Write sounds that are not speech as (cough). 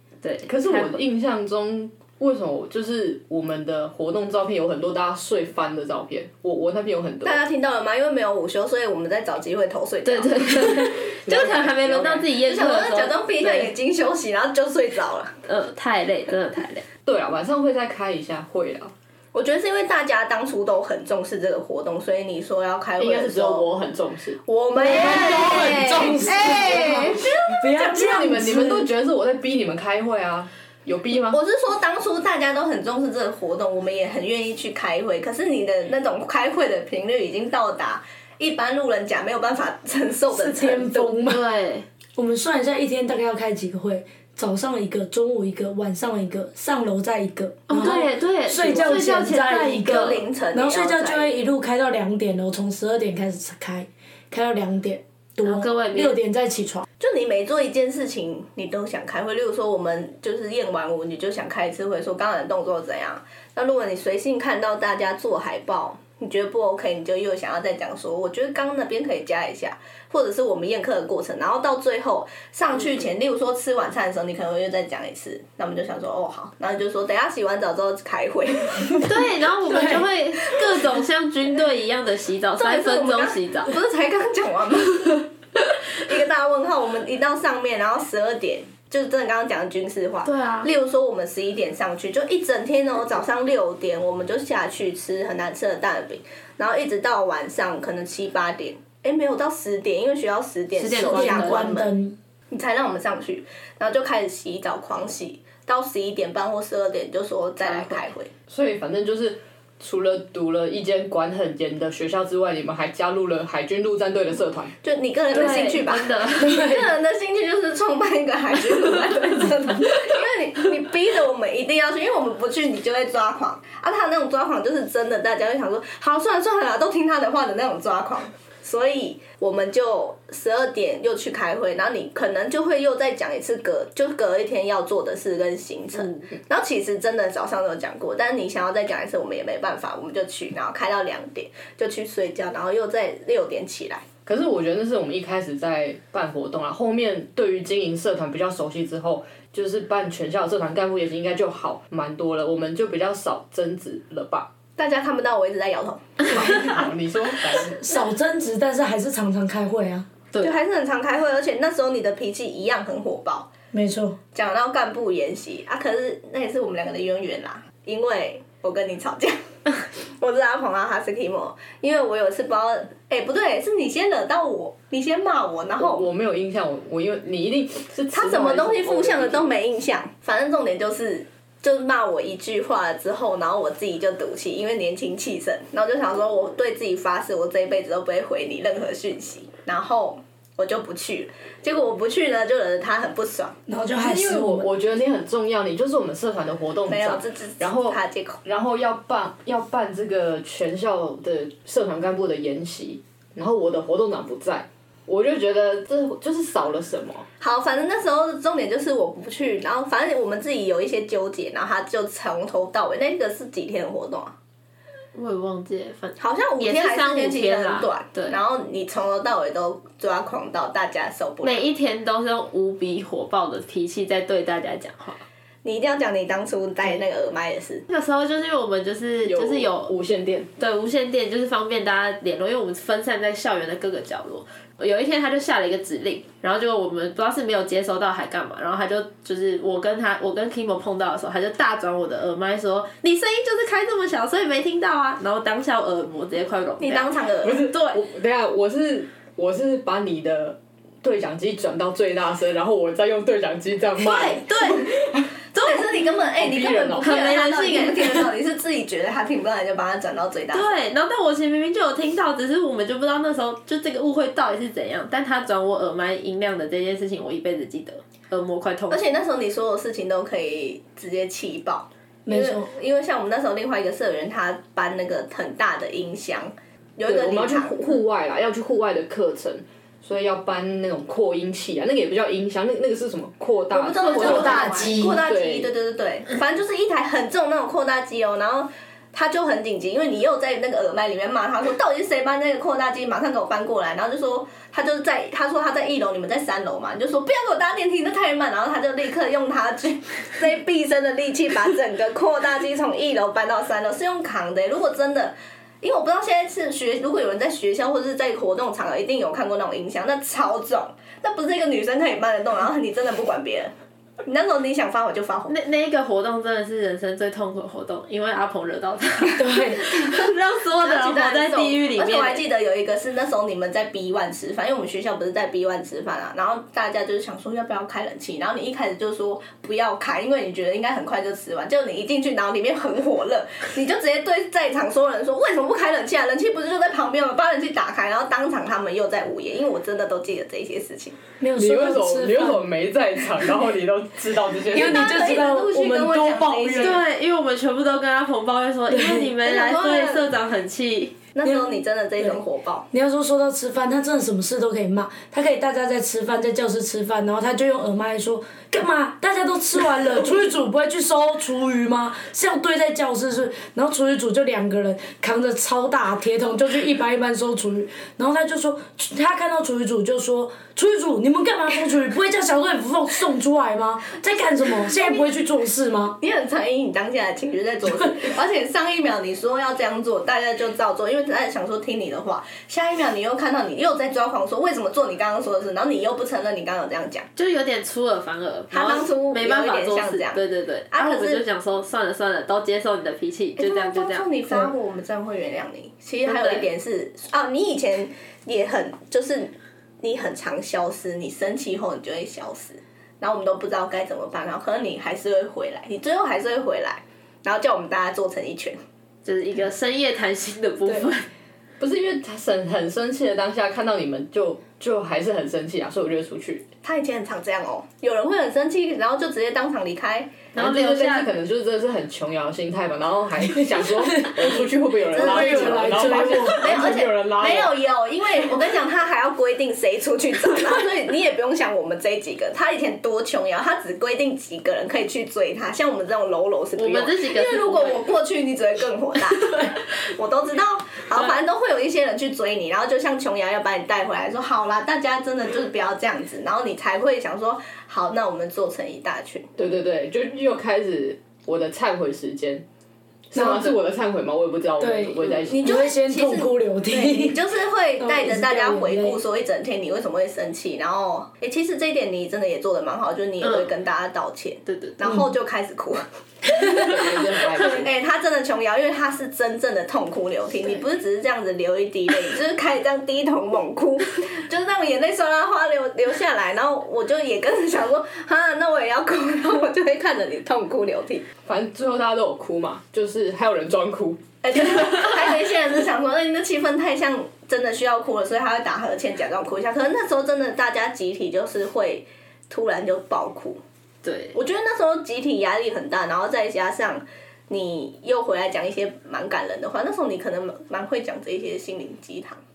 对，可是太 (laughs) 我印象中，为什么我就是我们的活动照片有很多大家睡翻的照片？我我那边有很多大。家听到了吗？因为没有午休，所以我们在找机会偷睡觉。对对 (laughs) 对，就可能还没轮到自己夜课想的说时候，假装闭一下对眼，睛休息，然后就睡着了。呃，太累，真的 (laughs) 太累。对啊，晚上会再开一下会啊啦，我觉得是因为大家当初都很重视这个活动，所以你说要开会应该的是只时有候，我很重视。我们也很重视哎不要这这样样你们子你们都觉得是我在逼你们开会啊？有逼吗？我是说，当初大家都很重视这个活动，我们也很愿意去开会。可是你的那种开会的频率已经到达一般路人甲没有办法承受的巅程度。峰嘛。对，我们算一下，一天大概要开几个会？早上一个，中午一个，晚上一个，上楼再一个，然哦，后对对，睡觉睡觉前前再一一个个凌晨然后睡觉也要再就会一路开到两点哦，从十二点开始开，开到两点多后各位，六点再起床。就你每做一件事情，你都想开会。例如说，我们就是验完舞，你就想开一次会，说刚才的动作怎样。那如果你随性看到大家做海报，你觉得不 OK，你就又想要再讲说，我觉得刚刚那边可以加一下，或者是我们验课的过程，然后到最后上去嗯前，例如说吃晚餐的时候，你可能会又再讲一次。那我们就想说，哦好，然后你就说等一下洗完澡之后开 (laughs) 会。对，然后我们就会各种像军队一样的洗 (laughs) 澡，三分钟洗澡不。是才刚讲完吗？ (laughs) 一个大问号，我们一到上面，然后十二点，就是真的刚刚讲的军事化。对啊例如说，我们十一点上去，就一整天哦，早上六点我们就下去吃很难吃的蛋饼，然后一直到晚上可能七八点，哎，没有到十点，因为学校十点10点手关下门关门，灯，你才让我们上去，然后就开始洗澡狂洗，到十一点半或十二点就说再来开会。所以反正就是除了读了一间管很严的学校之外，你们还加入了海军陆战队的社团。就你个人的兴趣吧，真的你 (laughs) 个人的兴趣就是创办一个海军陆战队社团，因为你你逼着我们一定要去，因为我们不去你就会抓狂啊。他那种抓狂就是真的，大家会想说，好算了算了啦，都听他的话的那种抓狂。所以我们就十二点又去开会，然后你可能就会又再讲一次隔，就隔一天要做的事跟行程。嗯然后其实真的早上都有讲过，但是你想要再讲一次，我们也没办法，我们就去，然后开到两点就去睡觉，然后又在六点起来。可是我觉得那是我们一开始在办活动啊，后面对于经营社团比较熟悉之后，就是办全校的社团干部也应该就好蛮多了，我们就比较少争执了吧？大家看不到我一直在摇头， (laughs) 好，你 (laughs) 说，少争执，但是还是常常开会啊。就还是很常开会，而且那时候你的脾气一样很火爆。没错，讲到干部研习啊，可是那也是我们两个的渊源啦，因为我跟你吵架， (laughs) 我是阿鹏啊，他是 Timo，因为我有一次不知道，哎、不对，是你先惹到我，你先骂我，然后哦我没有印象，我我因为你一定是他什么东西负向的都没印象，反正重点就是就是骂我一句话了之后，然后我自己就赌气，因为年轻气盛，然后就想说我对自己发誓，我这一辈子都不会回你任何讯息，然后我就不去了。结果我不去呢，就惹得他很不爽，然后就害因为死我们。我觉得你很重要，你就是我们社团的活动没有长这这 (laughs) 这，然后他的借口。然后要办要办这个全校的社团干部的研习，然后我的活动长不在，我就觉得这就是少了什么。好，反正那时候重点就是我不去，然后反正我们自己有一些纠结，然后他就从头到尾，那个是几天的活动啊？我也忘记了，反正好像五天也是还三四五天，其实天啦很短。对然后你从头到尾都抓狂到大家受不了。每一天都是用无比火爆的脾气在对大家讲话。你一定要讲你当初戴那个耳麦的事。那时候就是因为我们就是就是有无线电，对无线电，就是方便大家联络，因为我们分散在校园的各个角落。有一天他就下了一个指令，然后就我们不知道是没有接收到还干嘛，然后他就就是我跟他我跟 Kimo 碰到的时候，他就大转我的耳麦说：“你声音就是开这么小，所以没听到啊。”然后当下我耳膜直接快聋掉。你当场耳不 (laughs) 是对我等一下我是我是把你的对讲机转到最大声，然后我再用对讲机这样骂你。对，重点是 (laughs) 你根本哎、你根本不很没人性哎，听得到，你是自己觉得他听不到，你就把他转到最大声。对，然后但我其实明明就有听到，只是我们就不知道那时候就这个误会到底是怎样。但他转我耳麦音量的这件事情，我一辈子记得，耳膜快痛。而且那时候你所有事情都可以直接气爆，没因为错，因为像我们那时候另外一个社员，他搬那个很大的音箱，有一对个我们要礼去堂户户外啦，要去户外的课程，所以要搬那种扩音器啊，那个也不叫音箱，那那个是什么扩大？不知道扩扩大机扩大对机，对对对对，反正就是一台很重那种扩大机哦，然后。他就很紧急，因为你又在那个耳麦里面骂他说，到底是谁搬那个扩大机，马上给我搬过来。然后就说他就是在他说他在一楼，你们在三楼嘛，你就说不要给我搭电梯，那太慢。然后他就立刻用他去这毕生的力气把整个扩大机从一楼搬到三楼，是用扛的。如果真的，因为我不知道现在是学，如果有人在学校或者是在活动场合，一定有看过那种音箱，那超重，那不是一个女生可以搬得动。然后你真的不管别人，你那时候你想发火就发火。那那一个活动真的是人生最痛苦的活动，因为阿鹏惹到他，对，让所有的人活在地狱里而且我还面。记得有一个是那时候你们在 B one 吃饭，因为我们学校不是在 B one 吃饭啊，然后大家就是想说要不要开冷气，然后你一开始就说不要开，因为你觉得应该很快就吃完，结果你一进去，然后里面很火热， (laughs) 你就直接对在场所有人说为什么不开冷气啊？冷气不是就在旁边吗？把冷气打开，然后当场他们又在午夜，因为我真的都记得这些事情。没有你说为到什么吃你为什么饭，没在场？然后你都知道这些事因为你情，就知道我们多抱因为怨，对，因为我们全部都跟阿鹏抱怨说，因为你没来，对所以社长很气。那时候你真的这一种火爆，你要说说到吃饭，他真的什么事都可以骂，他可以大家在吃饭，在教室吃饭，然后他就用耳麦说干嘛？大家都吃完了，厨余组不会去收厨余吗？是要堆在教室是不是？然后厨余组就两个人扛着超大铁桶就去一班一班收厨余，然后他就说，他看到厨余组就说，厨余组你们干嘛收厨余？不会叫小队服送送出来吗？在干什么？现在不会去做事吗？你很常以你当下的情绪在做事， (laughs) 而且上一秒你说要这样做，大家就照做，因为大家想说听你的话，下一秒你又看到你又在抓狂，说为什么做你刚刚说的事，然后你又不承认你刚刚有这样讲。就有点出尔反尔，他然后当初没办法有一点做像事这，样对对对。啊然后我可是们就想说，算了算了，都接受你的脾气，就这样就当这样嗯初。你发火，我们真的会原谅你。其实还有一点是，啊，你以前也很就是你很常消失，你生气后你就会消失，然后我们都不知道该怎么办，然后可能你还是会回来，你最后还是会回来，然后叫我们大家做成一圈。就是一个深夜谈心的部分。不是因为他很很生气的当下看到你们就就还是很生气啊，所以我就出去。他以前很常这样哦，有人会很生气，然后就直接当场离开，然后这留个下可能就是真的是很琼瑶的心态吧，然后还想说我出去会不会有人拉会有我，人来然后追发现我没有，而完全没且有人拉我，没有有，因为我跟你讲，他还要规定谁出去找，然后 (laughs) 所以你也不用想我们这几个，他以前多穷呀，他只规定几个人可以去追他，像我们这种喽喽是不我用的，们这几个因为是如不果会我过去，你只会更火 (laughs) 大。我都知道，好，反正都会有一些人去追你，然后就像琼瑶要把你带回来，说好啦，大家真的就是不要这样子，然后你才会想说，好，那我们做成一大群。对对对，就又开始我的忏悔时间，是吗？是我的忏悔吗？我也不知道，我对我也在想 (laughs) 你就会先其实痛哭流对你涕， (laughs) 就是会带着大家回嗯顾说一整天你为什么会生气，然后哎、诶其实这一点你真的也做的蛮好，就是你也会跟大家道歉，对对对。然后就开始哭。我真的很害怕哎、他真的琼瑶，因为他是真正的痛哭流涕，你不是只是这样子流一滴泪，你就是开始这样低头猛哭，就是那种眼泪唰啦哗流流下来，然后我就也跟着想说，哈，那我也要哭，然后我就会看着你痛哭流涕。反正最后大家都有哭嘛，就是还有人装哭，哎、对， (laughs) 还有一些人是想说，哎、你的气氛太像真的需要哭了，所以他会打呵欠，假装哭一下。可是那时候真的大家集体就是会突然就爆哭，对，我觉得那时候集体压力很大，然后再加上你又回来讲一些蛮感人的话，那时候你可能蛮蛮会讲这一些心灵鸡汤。